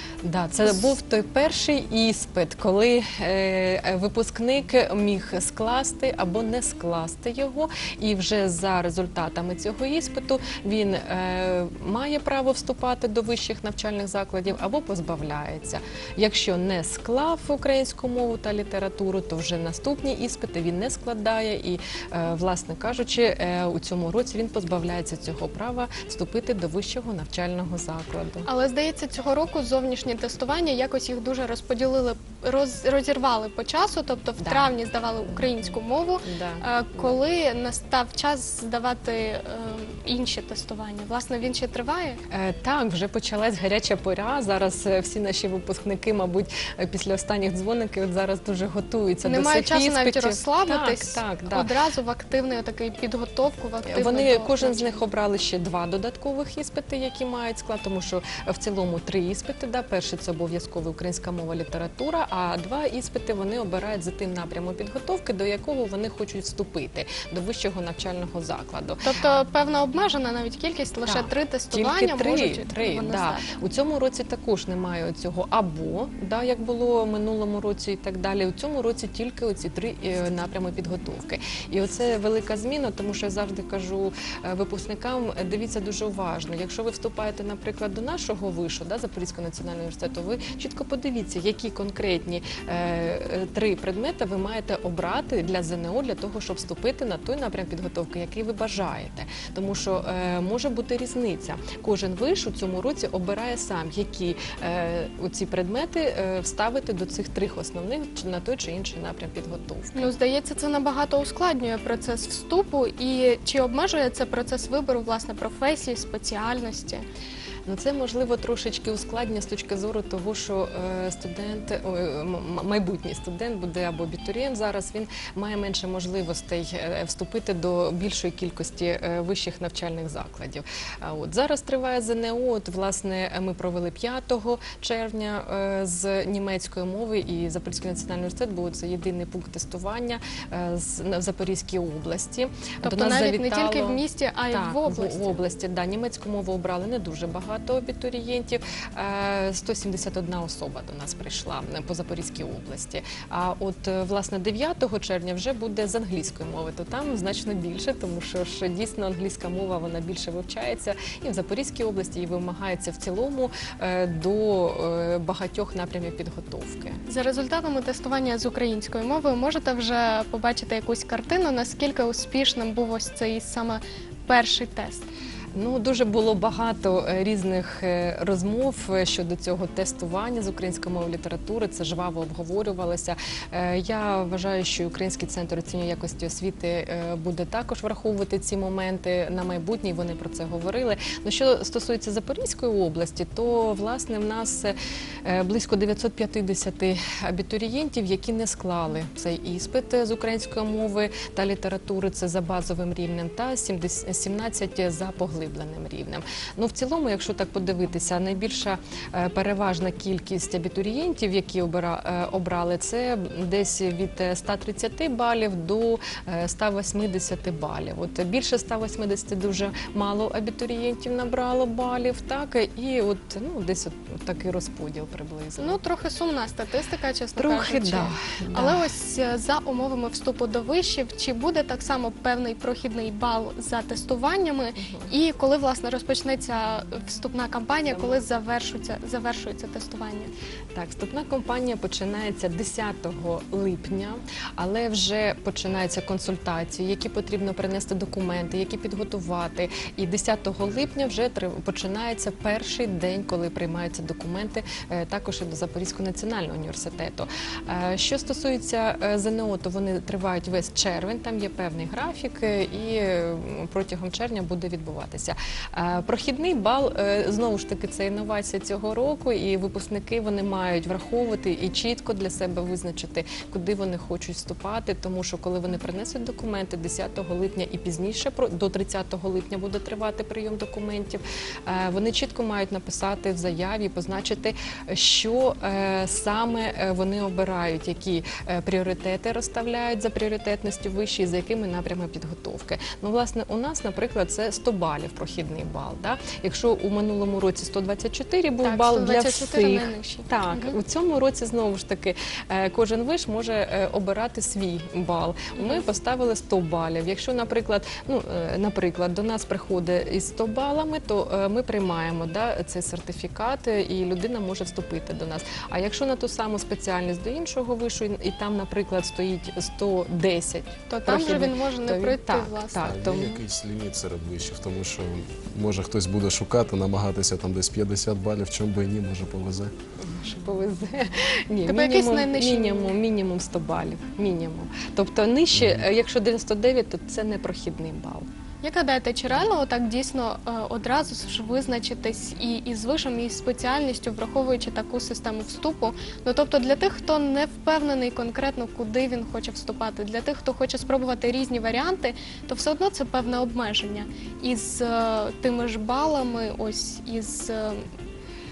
Да, це був той перший іспит, коли е, випускник міг скласти або не скласти його, і вже за результатами цього іспиту він е, має право вступати до вищих навчальних закладів або позбавляється. Якщо не склав українську мову та літературу, то вже наступні іспити він не складає, і, е, власне кажучи, е, у цьому році він позбавляється цього права вступити до вищого навчального закладу. Але здається, цього року зовнішні тестування якось їх дуже розподілили, роз, розірвали по часу. Тобто в Да. травні здавали українську мову, Да. е, коли настав час здавати е, інші тестування. Власне, він ще триває. Е, Так, вже почалась гаряча пора. Зараз е, всі наші випускники, мабуть, е, після останніх дзвоників от зараз дуже готуються Немає до цих часу навіть іспитів. розслабитись. Так, так, да. Одразу в активний такий підготовку, в активну Вони до кожен з них обрали ще два додаткових іспити, які мають склад, тому що в цілому три іспити. Да, перший це обов'язково українська мова, література. А два іспити вони обирають за тим напрямом підготовки, до якого вони хочуть вступити до вищого навчального закладу. Тобто певна обмежена навіть кількість, лише три тестування Тільки три, можуть три вони да. здати. у цьому році також немає цього або да, як було в минулому році, і так далі. У цьому році тільки оці три е, напрями підготовки. І оце велика зміна, тому що я завжди кажу е, випускникам: е, дивіться дуже уважно. Якщо ви вступаєте, наприклад, до нашого вишу, да, Запорізького національного університету, ви чітко подивіться, які конкретні е, е, три предмети ви маєте обрати для ЗНО для того, щоб вступити на той напрям підготовки, який ви бажаєте. Тому що е, може бути різниця. Кожен виш у цьому році обирає сам, які е, ці предмети е, вставити до цих трьох основних на той чи інший напрям підготовки. Ну, здається, це набагато ускладнює процес вступу. І чи обмежує це процес вибору власне професії, спеціальності? Ну це можливо трошечки ускладнення з точки зору того, що е, студент, м- майбутній студент буде або абітурієнт зараз. Він має менше можливостей е, вступити до більшої кількості е, вищих навчальних закладів. От зараз триває ЗНО. От власне ми провели 5 червня е, з німецької мови і Запорізький національний університет, бо це єдиний пункт тестування е, в Запорізькій області. Тобто До нас навіть не тільки в місті, а й так, в області. В області, да, німецьку мову обрали не дуже багато абітурієнтів. Е, 171 особа до нас прийшла е, по Запорізькій області. А от е, власне 9 червня вже буде з англійської мови, то там значно більше, тому що ж дійсно англійська мова вона більше вивчається і в Запорізькій області і вимагається в цілому е, до е, багатьох напрямів підготовки. За результатами тестування з української мови можете вже побачити якусь картину, наскільки успішним був ось цей саме перший тест. Ну дуже було багато е, різних е, розмов е, щодо цього тестування з української мови літератури. Це жваво обговорювалося. Я вважаю, що Український центр оцінює якості освіти буде також враховувати ці моменти на майбутнє. Вони про це говорили. Ну що стосується Запорізької області, то власне в нас близько 950 абітурієнтів, які не склали цей іспит з української мови та літератури. Це за базовим рівнем, та 70 17 за поглибленим рівнем. Ну в цілому, якщо так подивитися, найбільша е, переважна кількість абітурієнтів, які е, обрали, це десь від е, 130 балів до е, 180 балів. От більше 180 дуже мало абітурієнтів набрало балів, так і от ну десь от такий розподіл приблизно. Ну трохи сумна статистика, чесно трохи кажучи. да, да. Але ось е, за умовами вступу до вишів, чи буде так само певний прохідний бал за тестуваннями, і коли власне розпочнеться вступна кампанія, коли завершується завершується тестування? Так, вступна кампанія починається 10 липня, але вже починаються консультації, які потрібно принести документи, які підготувати. І 10 липня вже починається перший день, коли приймаються документи, е, також і до Запорізького національного університету. Е, Що стосується е, ЗНО, то вони тривають весь червень. Там є певний графік, і протягом червня буде відбуватися. Е, Прохідний бал е, знову ж таки це інновація цього року, і випускники вони мають враховувати і чітко для себе визначити, куди вони хочуть вступати. Тому що коли вони принесуть документи 10 липня і пізніше до 30 липня буде тривати прийом документів. е, Вони чітко мають написати в заяві, позначити, що саме вони обирають, які пріоритети розставляють за пріоритетністю вищі, за якими напрямами підготовки. Ну, власне, у нас, наприклад, це 100 балів прохідний бал. Да? Якщо у минулому році 124 був Так, бал для всіх. найнижчий. Так, Мгм. у цьому році знову ж таки е, кожен виш може е, обирати свій бал. Ми поставили 100 балів. Якщо, наприклад, ну е, наприклад, до нас приходить із 100 балами, то ми приймаємо да, цей сертифікат, і людина може вступити до нас. А якщо на ту саму спеціальність до іншого вишу, і- там, наприклад, стоїть 110, То там же він може не пройти, так, власне. так. А тому- якийсь ліміт серед вишів, тому що може хтось буде шукати, намагатися там десь 50 балів, чому би і ні, може повезе. Що повезе. Ні, Тебе якийсь мінімум, найнижчий мінімум, мінімум? мінімум 100 балів. Мінімум. Тобто нижче, е, якщо 99, то це не прохідний бал. Як гадаєте, чи реально отак дійсно е, одразу ж визначитись і із вишем, і з спеціальністю, враховуючи таку систему вступу? Ну тобто для тих, хто не впевнений конкретно, куди він хоче вступати, для тих, хто хоче спробувати різні варіанти, то все одно це певне обмеження. Із е, тими ж балами, ось із е,